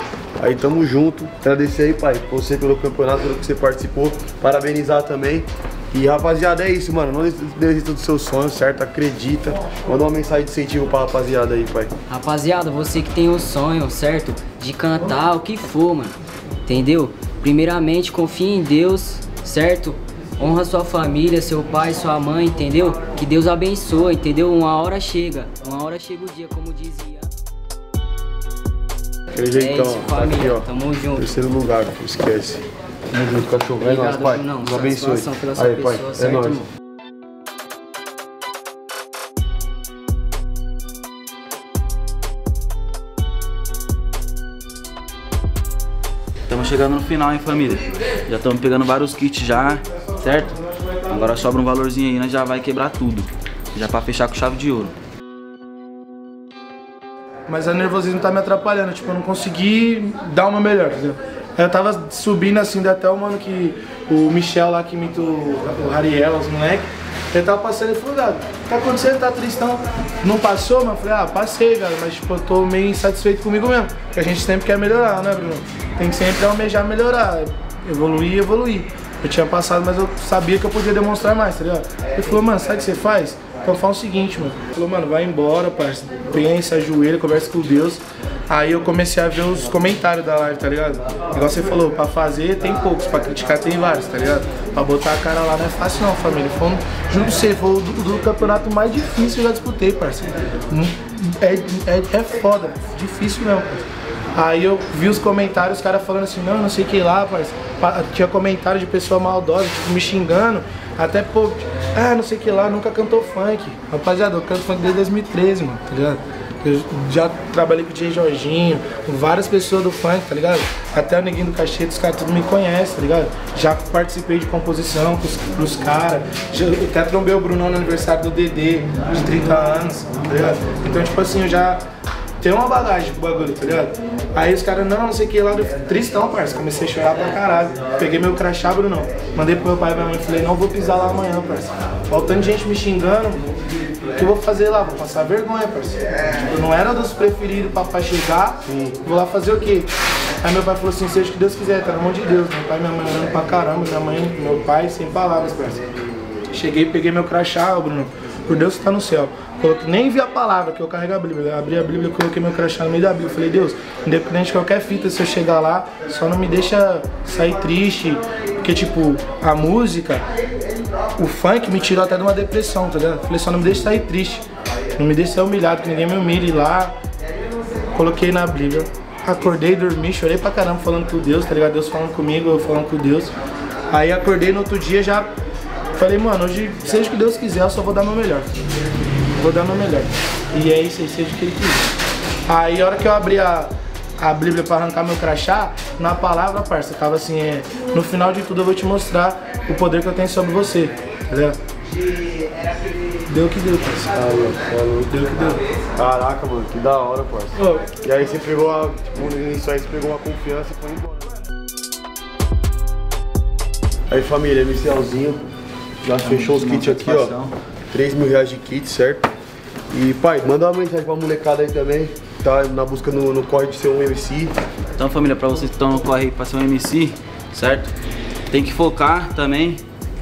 Aí tamo junto. Agradecer aí, pai, você pelo campeonato, pelo que você participou. Parabenizar também. E rapaziada, é isso, mano. Não desista dos seus sonhos, certo? Acredita. Manda uma mensagem de incentivo pra rapaziada aí, pai. Rapaziada, você que tem o sonho, certo? De cantar o que for, mano. Entendeu? Primeiramente, confie em Deus, certo? Honra sua família, seu pai, sua mãe, entendeu? Que Deus abençoe, entendeu? Uma hora chega. Uma hora chega o dia, como dizia. Aquele É jeitão, isso, ó. Tá aqui, família. ó. Tamo junto. Terceiro lugar, não esquece. Tamo junto, cachorro. É Obrigado, nóis, pai. Brunão. Nos abençoe. Pela sua Aí, pai. pessoa, É certo, nóis. irmão? Estamos chegando no final, hein, família? Já estamos pegando vários kits já, certo? Agora sobra um valorzinho aí, nós já vai quebrar tudo. Já pra fechar com chave de ouro. Mas o nervosismo tá me atrapalhando, tipo, eu não consegui dar uma melhor, entendeu? Eu tava subindo assim, até o mano que. O Michel lá que imita o, o Ariel, os moleque. Ele tava passando e falou, "Gado, o que tá acontecendo? Tá tristão. Não passou, mas eu falei, ah, passei, cara, mas tipo, eu tô meio insatisfeito comigo mesmo. Porque a gente sempre quer melhorar, né, Bruno? Tem que sempre almejar melhorar, evoluir evoluir. Eu tinha passado, mas eu sabia que eu podia demonstrar mais, tá ligado? Ele falou, mano, sabe o que você faz? Então faz o seguinte, mano. Ele falou, mano, vai embora, parceiro. Pensa, ajoelha, conversa com Deus. Aí eu comecei a ver os comentários da live, tá ligado? Igual você falou, pra fazer tem poucos, pra criticar tem vários, tá ligado? Pra botar a cara lá não é fácil não, família. Foi um, pra você, foi o do, do campeonato mais difícil que eu já disputei, parceiro. É, é, é foda, difícil mesmo, parceiro. Aí eu vi os comentários, os caras falando assim, não, não sei o que lá, parça. Pa- Tinha comentário de pessoa maldosa, tipo, me xingando. Até, pô, ah, não sei o que lá, nunca cantou funk. Rapaziada, eu canto funk desde 2013, mano, tá ligado? Eu já trabalhei com o DJ Jorginho, com várias pessoas do funk, tá ligado? Até o Neguinho do Cachete, os caras tudo me conhecem, tá ligado? Já participei de composição com os, pros caras. Até trombei o Brunão no aniversário do Dedê, de 30 anos, tá ligado? Então, tipo assim, eu já tem uma bagagem com o bagulho, tá ligado? Aí os caras, não, não sei o que lá, eu tristão, parça. Comecei a chorar pra caralho. Peguei meu crachá, Bruno. Mandei pro meu pai e minha mãe. Falei, não vou pisar lá amanhã, parça. Faltando gente me xingando. O que eu vou fazer lá? Vou passar vergonha, parça. Tipo, não era dos preferidos pra, chegar. Vou lá fazer o quê? Aí meu pai falou assim, seja o que Deus quiser, tá na mão de Deus. Meu pai e minha mãe orando pra caramba, minha mãe, meu pai, sem palavras, parça. Cheguei, peguei meu crachá, Bruno. Por Deus que tá no céu. Coloquei, nem vi a palavra, que eu carrego a Bíblia. Eu abri a Bíblia, coloquei meu crachá no meio da Bíblia. Falei, Deus, independente de qualquer fita, se eu chegar lá, só não me deixa sair triste. Porque, tipo, a música, o funk me tirou até de uma depressão, tá ligado? Falei, só não me deixa sair triste. Não me deixa sair humilhado, que ninguém me humilhe lá. Coloquei na Bíblia. Acordei, dormi, chorei pra caramba falando com Deus, tá ligado? Deus falando comigo, eu falando com Deus. Aí acordei no outro dia já falei, mano, hoje seja o que Deus quiser, eu só vou dar meu melhor. Vou dar meu melhor. E é isso aí, seja o que ele quiser. Aí a hora que eu abri a, a Bíblia pra arrancar meu crachá, na palavra, parça, tava assim, é, no final de tudo eu vou te mostrar o poder que eu tenho sobre você. Entendeu? Deu o que deu, parça. Ó, falou. Deu o que deu. Caraca, mano, que da hora, parça. Ô, E aí você pegou a. Tipo, nisso aí você pegou uma confiança e foi embora. Aí família, MCLzinho. Já fechou os kits aqui, ó. satisfação. 3 mil reais de kit, certo? E pai, manda uma mensagem pra molecada aí também. Tá na busca no, no corre de ser um MC. Então, família, pra vocês que estão no corre pra ser um MC, certo? Tem que focar também,